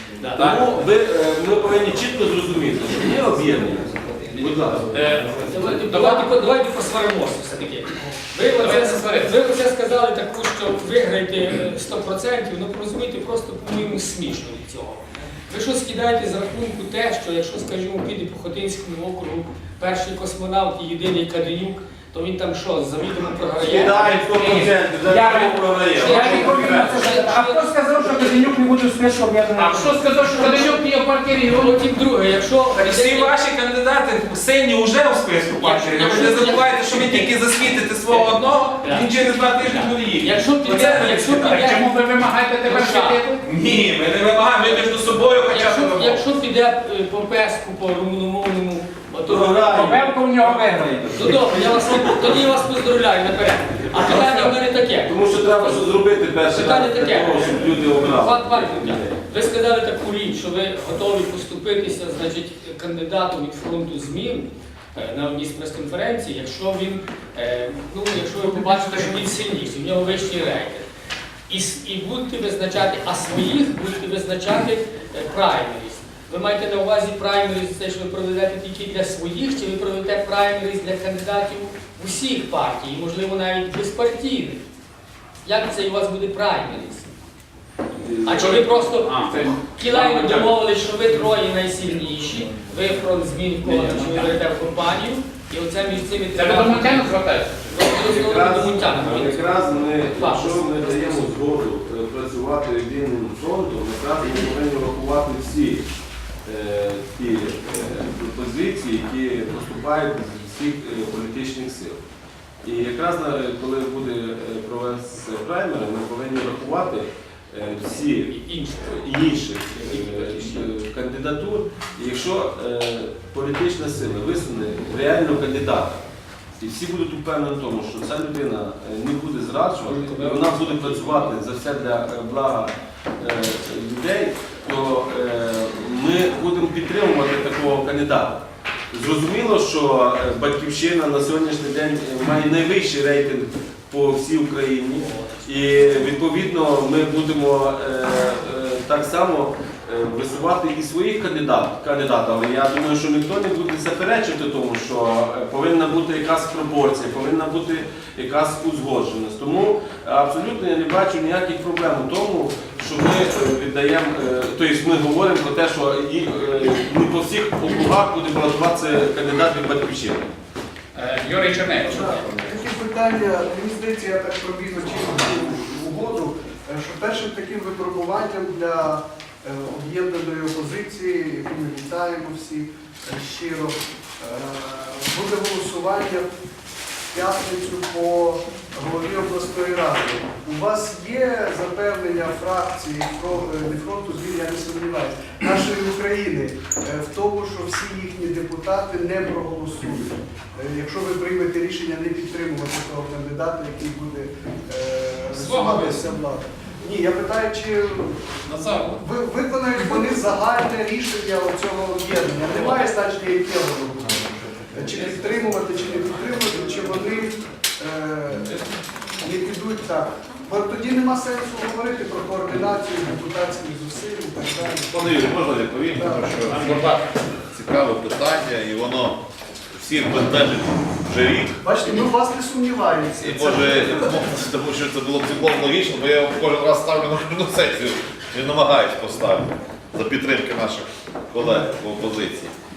Тому ви, е, ми повинні чітко зрозуміти, що ми об'єднуємося. Будь ласка. Е, Давайте, давайте, давайте посваримося все-таки. Ви оце, сваритися. ви оце сказали таку, що виграєте е, 100%, ну розумієте, просто по-моєму смішно від цього. Ви що скидаєте з рахунку те, що якщо, скажімо, піде по Хотинському округу перший космонавт і єдиний Каденюк, то він там що, завідомо програє? Кидають 100%, Я- зараз програє. Я відповім на це запитання. А хто сказав, що Казанюк не буде списку об'єднаних? А хто сказав, що Каденюк є в партії регіону? Потім друге, якщо Так всі ваші кандидати сильні вже у списку партії. Ви не забувайте, що ви тільки засвітите свого одного, він через два тижні буде їхати. Якщо піде, якщо так. Так піде, чому ви вимагаєте тепер Ну, що? світити? Ні, ми не вимагаємо, ви між собою хоча б якщо піде е, по песку, по румуномовному, Програє. В нього виграє. Ну добре, я вас тоді я вас поздравляю наперед. А питання в мене таке. Тому що треба що зробити перше Питання для таке. того, щоб люди обрали. Ви сказали таку річ, що ви готові поступитися, значить, кандидату від фронту змін е, на одній з прес-конференцій, якщо він, е, ну, якщо ви побачите, що він сильніший, в нього вищий рейтинг. І, с- і будете визначати, а своїх будете визначати праймеріс. Ви маєте на увазі праймеріс, це що ви проведете тільки для своїх, чи ви проведете праймеріс для кандидатів усіх партій, і, можливо, навіть безпартійних? Як це у вас буде праймеріс? А чи ви просто кілайно домовились, що ви троє найсильніші, ви фронт змін кого чи ви берете в компанію, і оце між цими Це ви до Монтяна звертаєтеся? Якраз, Мунтяна. якраз ми, якщо ми даємо згоду е, працювати єдиним фронтом, якраз ми повинні врахувати всі е, ті е, пропозиції, які поступають з всіх е, політичних сил. І якраз коли буде е, провести праймери, ми повинні врахувати е, всі інших е, е, кандидатур, і якщо е, політична сила висуне реального кандидата, і всі будуть упевнені в тому, що ця людина е, не буде зраджувати, і вона буде працювати за все для е, блага е, людей, то е, ми будемо підтримувати такого кандидата. Зрозуміло, що е, батьківщина на сьогоднішній день має найвищий рейтинг по всій Україні, і відповідно ми будемо е, е, так само висувати і своїх кандидат, кандидатів. Але я думаю, що ніхто не буде заперечувати тому, що повинна бути якась пропорція, повинна бути якась узгодженість. Тому абсолютно я не бачу ніяких проблем у тому, що ми е, віддаємо, тобто ми говоримо про те, що не по всіх округах буде балотуватися кандидат від батьківщини. Е, Юрій Чернець. Такі питання, мені здається, я так пробіг очікую угоду, що першим таким випробуванням для об'єднаної опозиції, яку ми вітаємо всі щиро, буде голосування п'ятницю по голові обласної ради. У вас є запевнення фракції е, фронту звільнення, я не сумніваюся, нашої України е, в тому, що всі їхні депутати не проголосують. Е, Якщо ви приймете рішення не підтримувати того кандидата, який буде Свого влада. Ні, я питаю, чи ви виконають вони загальне рішення цього об'єднання? Немає значення, яке воно буде. Чи підтримувати, чи не підтримувати, вони е, не підуть так. Бо тоді нема сенсу говорити про координацію депутатських зусиль і так далі. Пане Юрій, можна відповім, тому що Пан цікаве питання, і воно всіх бентежить вже рік. Бачите, ми в вас не сумніваємося. І може, тому що це було б цілком логічно, бо я його кожен раз ставлю на кожну сесію і намагаюсь поставити за підтримки наших колег по опозиції.